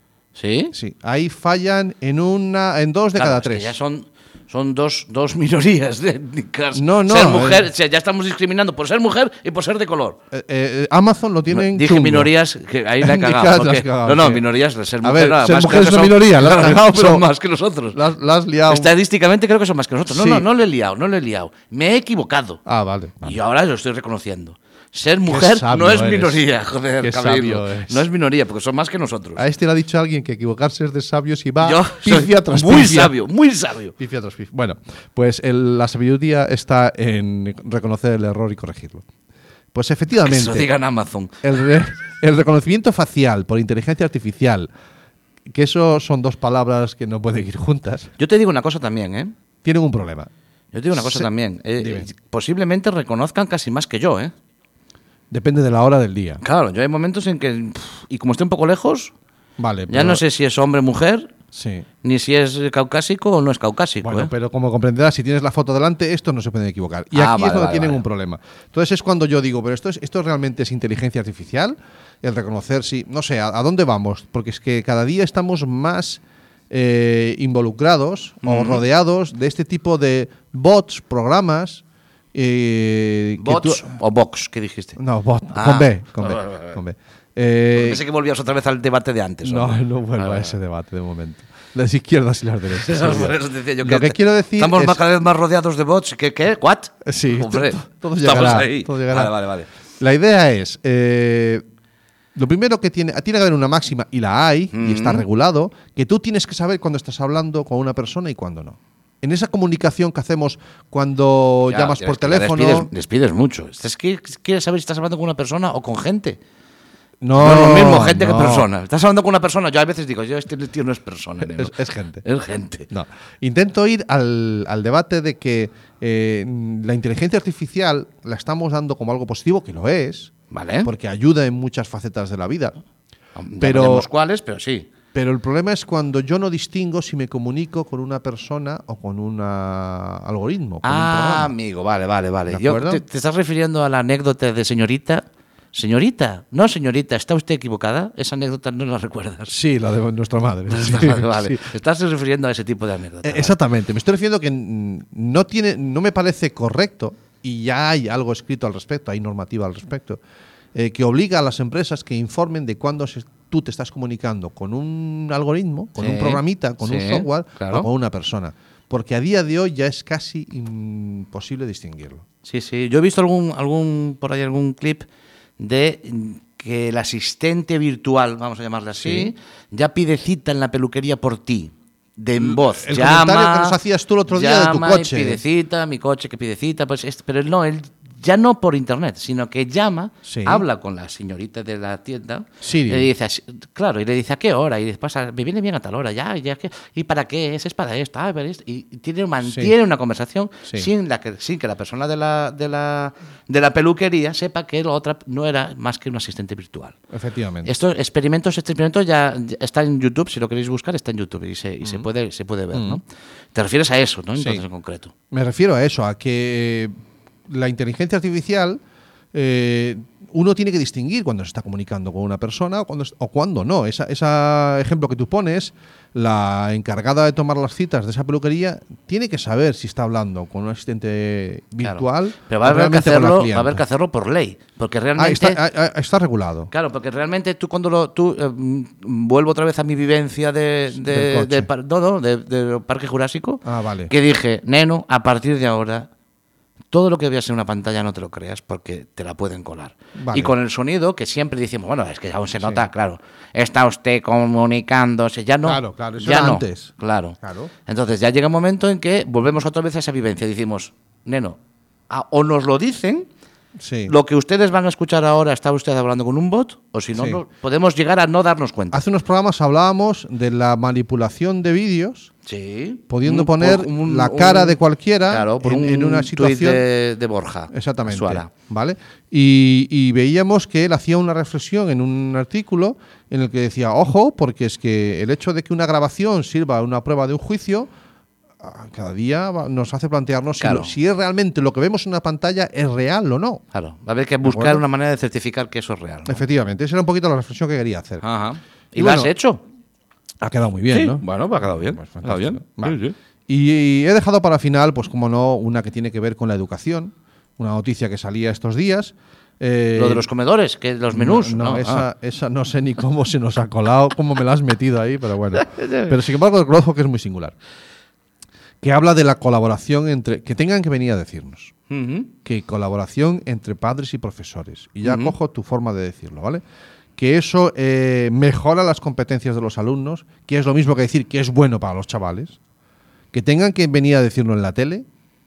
¿Sí? Sí, ahí fallan en una en dos de Claro, cada es que tres. ya son, son dos, dos minorías étnicas. No, no, Ser mujer, eh. o sea, ya estamos discriminando por ser mujer y por ser de color. Eh, eh, Amazon lo tienen Dije chungo. minorías, que ahí la he Indicado, cagado. la porque- has cagado, no, no, sí. minorías, de ser A mujer, ver, nada ser más, mujer creo es que una son- minoría, la has son cagado, pero- más que nosotros. Las, las liado. Estadísticamente creo que son más que nosotros. No, Sí. no, no le he liado, no le he liado. Me he equivocado. Ah, vale. vale. Y ahora lo estoy reconociendo. Ser mujer sabio no es eres. minoría, joder, Qué cabello. sabio eres. No es minoría, porque son más que nosotros. A este le ha dicho alguien que equivocarse es de sabios y va Yo soy pifia tras muy pifia. sabio, muy sabio. Pifia tras pifia. Bueno, pues el- la sabiduría está en reconocer el error y corregirlo. Pues Que efectivamente. se lo digan a Amazon. El, re- el reconocimiento facial por inteligencia artificial, que eso son dos palabras que no pueden ir juntas, Yo te digo una cosa también, ¿eh? tienen un problema. Yo te digo una cosa Se- también. Eh, Dime. posiblemente reconozcan casi más que yo, ¿eh? Depende de la hora del día. Claro, yo hay momentos en que. pff, y como estoy un poco lejos, Vale. ya pero- no sé si es hombre o mujer, Sí. ni si es caucásico o no es caucásico. Bueno, ¿eh? pero como comprenderás, si tienes la foto delante, estos no se pueden equivocar. Y Ah, aquí vale, es donde vale, tienen vale. un problema. Entonces es cuando yo digo, pero esto, es, esto realmente es inteligencia artificial, el reconocer si, no sé, ¿a, a dónde vamos? Porque es que cada día estamos más eh, involucrados o rodeados de este tipo de bots, programas. eh, que ¿Bots tú- o box? ¿Qué dijiste? No, bot, Ah. con B, con B, Vale, vale, vale. con B. Eh, Pensé que volvías otra vez al debate de antes. no, hombre. no vuelvo Vale, a vale. ese debate de momento. Las izquierdas y las derechas. se Por olvida. eso decía yo Lo que quiero decir Estamos es- más- cada vez más rodeados de bots. ¿Qué? qué? ¿What? Sí, Hombre, todo- todo estamos llegará, ahí. todo llegará. Vale, vale, vale. La idea es, eh, lo primero que tiene, tiene que haber una máxima, y la hay, y está regulado, que tú tienes que saber cuando estás hablando con una persona y cuando no. En esa comunicación que hacemos cuando Ya, llamas ya por es que ya teléfono... Despides, despides mucho. Es que quieres saber si estás hablando con una persona o con gente. No, no es lo mismo gente no. que persona. Estás hablando con una persona. Yo a veces digo, yo este tío no es persona. neno. Es- es gente. Es gente. No. Intento ir al, al debate de que eh, la inteligencia artificial la estamos dando como algo positivo, que lo es, Vale. porque ayuda en muchas facetas de la vida. pero- pero veremos cuáles, pero sí. Pero el problema es cuando yo no distingo si me comunico con una persona o con un algoritmo. con un Ah, programa. amigo, vale, vale, vale. ¿De Yo- acuerdo? te, te estás refiriendo a la anécdota de señorita? Señorita, no señorita, está usted equivocada. Esa anécdota no la recuerdas. Sí, la de nuestra madre. Sí, vale, vale. sí. Estás refiriendo a ese tipo de anécdota. Eh, vale. Exactamente. Me estoy refiriendo que mm, no, tiene, no me parece correcto, y ya hay algo escrito al respecto, hay normativa al respecto, eh, que obliga a las empresas que informen de cuándo se- tú te estás comunicando con un algoritmo, con Sí, un programita, con un sí, software claro. o con una persona. Porque a día de hoy ya es casi imposible distinguirlo. Sí, sí. Yo he visto algún, algún por ahí algún clip de que el asistente virtual, vamos a llamarle así, ya pide cita en la peluquería por ti. De en voz. el llama, comentario que nos hacías tú el otro día de tu llama y coche. pide cita, mi coche que pide cita. Pues, es- pero no, él ya no por internet, sino que llama, Sí. habla con la señorita de la tienda. Siri. Y le dice, así- claro, y le dice a qué hora. Y después, "Ah, me viene bien a tal hora, ya, ya, que- ¿y para qué es? Es para esto. ah, para esto". Y tiene, mantiene una conversación Sí. sin, la que, sin que la persona de la, de, la, de la peluquería sepa que la otra no era más que un asistente virtual. Efectivamente. Estos experimentos, este experimento ya ya está en YouTube, si lo queréis buscar, está en YouTube y se, y se, puede, se puede ver, ¿no? Te refieres a eso, ¿no? Entonces, Sí. en concreto. Me refiero a eso, a que la inteligencia eh, artificial eh, uno tiene que distinguir cuando se está comunicando con una persona o cuando, es- o cuando no. Ese esa ejemplo que tú pones, la encargada de tomar las citas de esa peluquería tiene que saber si está hablando con un asistente Claro. virtual Pero va a, o haber que realmente con la hacerlo, va a clienta. haber que hacerlo por ley. Porque Ah, realmente. está, ah, ah, está regulado. Claro, porque realmente tú cuando lo, tú eh, mm, vuelvo otra vez a mi vivencia de, de- Del coche. de par- no, no, de- del Parque Jurásico, Ah, vale. que dije, neno, a partir de ahora todo lo que veas en una pantalla no te lo creas porque te la pueden colar. Vale. Y con el sonido que siempre decimos, bueno, es que aún se nota, claro, está usted comunicándose, ya no, Claro, claro, eso ya era no, antes. claro. Claro. Entonces ya llega un momento en que volvemos otra vez a esa vivencia, decimos, neno, a- o nos lo dicen. Sí. Lo que ustedes van a escuchar ahora, ¿está usted hablando con un bot? O si no, Sí. no- podemos llegar a no darnos cuenta. Hace unos programas hablábamos de la manipulación de vídeos, Sí. pudiendo Un- poner por un- la un- cara de cualquiera claro, por en, un en una tuit situación. de, de Borja. Exactamente. Suara. ¿Vale? Y, y veíamos que él hacía una reflexión en un artículo en el que decía, ojo, porque es que el hecho de que una grabación sirva a una prueba de un juicio, ah, cada día va- nos hace plantearnos si Claro. lo- si, es realmente lo que vemos en una pantalla es real o no. Claro. Va a haber que acuerdo? buscar una manera de certificar que eso es real. ¿no? Efectivamente, esa era un poquito la reflexión que quería hacer. Ajá. Y ¿Y, lo has bueno, hecho? Ha quedado muy bien, ¿no? Ah. Bueno, va ha quedado bien. Pues ha quedado bien. fantástico. Vale. Y, he dejado para final, pues como no, una que tiene que ver con la educación, una noticia que salía estos días. eh, Lo de los comedores, que los menús. No, no, ¿no? esa, Ah. esa no sé ni cómo se nos ha colado, cómo me la has metido ahí, pero bueno. Pero sin embargo, reconozco que es muy singular. Que habla de la colaboración entre. que tengan que venir a decirnos. Ujú. Que colaboración entre padres y profesores. Y ya cojo tu forma de decirlo, ¿vale? Que eso eh, mejora las competencias de los alumnos, que es lo mismo que decir que es bueno para los chavales. Que tengan que venir a decirlo en la tele.